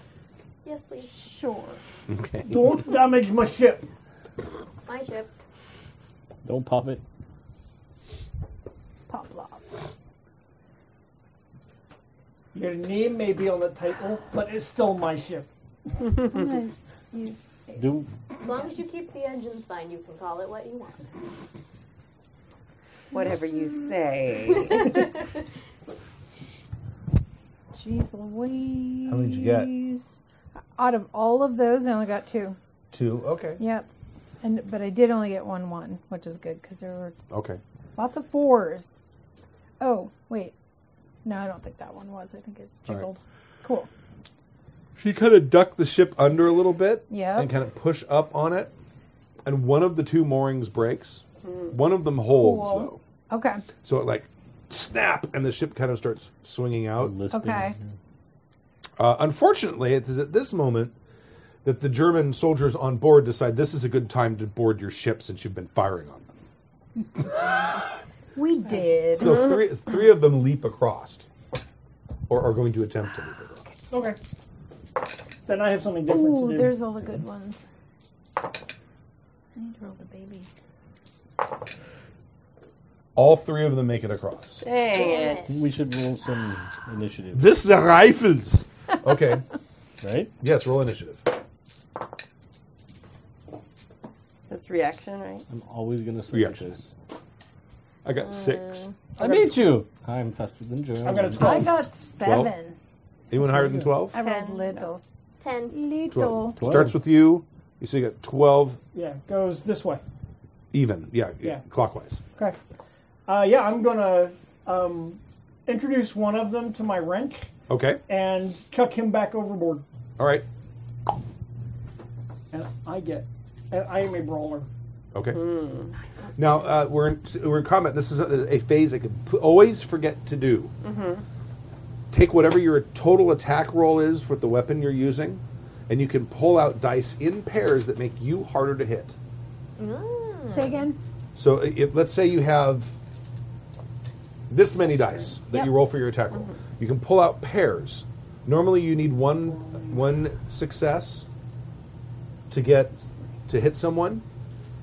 Yes, please. Sure. Okay. Don't damage my ship. My ship. Don't pop it. Pop lop. Your name may be on the title, but it's still my ship. Use Do As long as you keep the engines fine, you can call it what you want. Whatever you say. Jeez Louise. How many did you get? Out of all of those, I only got two. Two. Okay. Yep. And but I did only get one one, which is good because there were Okay. lots of fours. Oh wait, no, I don't think that one was. I think it All right. jiggled. Cool. She kind of ducked the ship under a little bit Yep. and kind of push up on it, and one of the two moorings breaks. One of them holds Hmm. Cool. though, Okay. so it like snap, and the ship kind of starts swinging out. Okay. Uh, unfortunately, it is at this moment that the German soldiers on board decide this is a good time to board your ship since you've been firing on them. We did. So three three of them leap across, or are going to attempt to leap across. Okay. Then I have something different Ooh, to do. there's all the good ones. I need to roll the babies. All three of them make it across. Dang it. We should roll some initiative. This the rifles. Okay. Right? Yes, roll initiative. That's reaction, right? I'm always going to say this. I got six. I beat you. I'm faster than Joe. I've got a I got Twelve. seven. Anyone higher than 12? I rolled little. Ten. Little. 12. Starts with you. You see, you got 12 Yeah, goes this way. even. Yeah, Yeah. clockwise. Okay. Uh, yeah, I'm gonna um, introduce one of them to my wrench Okay. and chuck him back overboard. All right. And I get, and I am a brawler. Okay. Now, uh, we're, in, we're in combat. This is a, a phase I could p- always forget to do. Mm-hmm. Take whatever your total attack roll is with the weapon you're using, and you can pull out dice in pairs that make you harder to hit. Mm. Say again. So i- if let's say you have this many dice that you Yep. roll for your attack roll, Mm-hmm. you can pull out pairs. Normally, you need one one success to get to hit someone.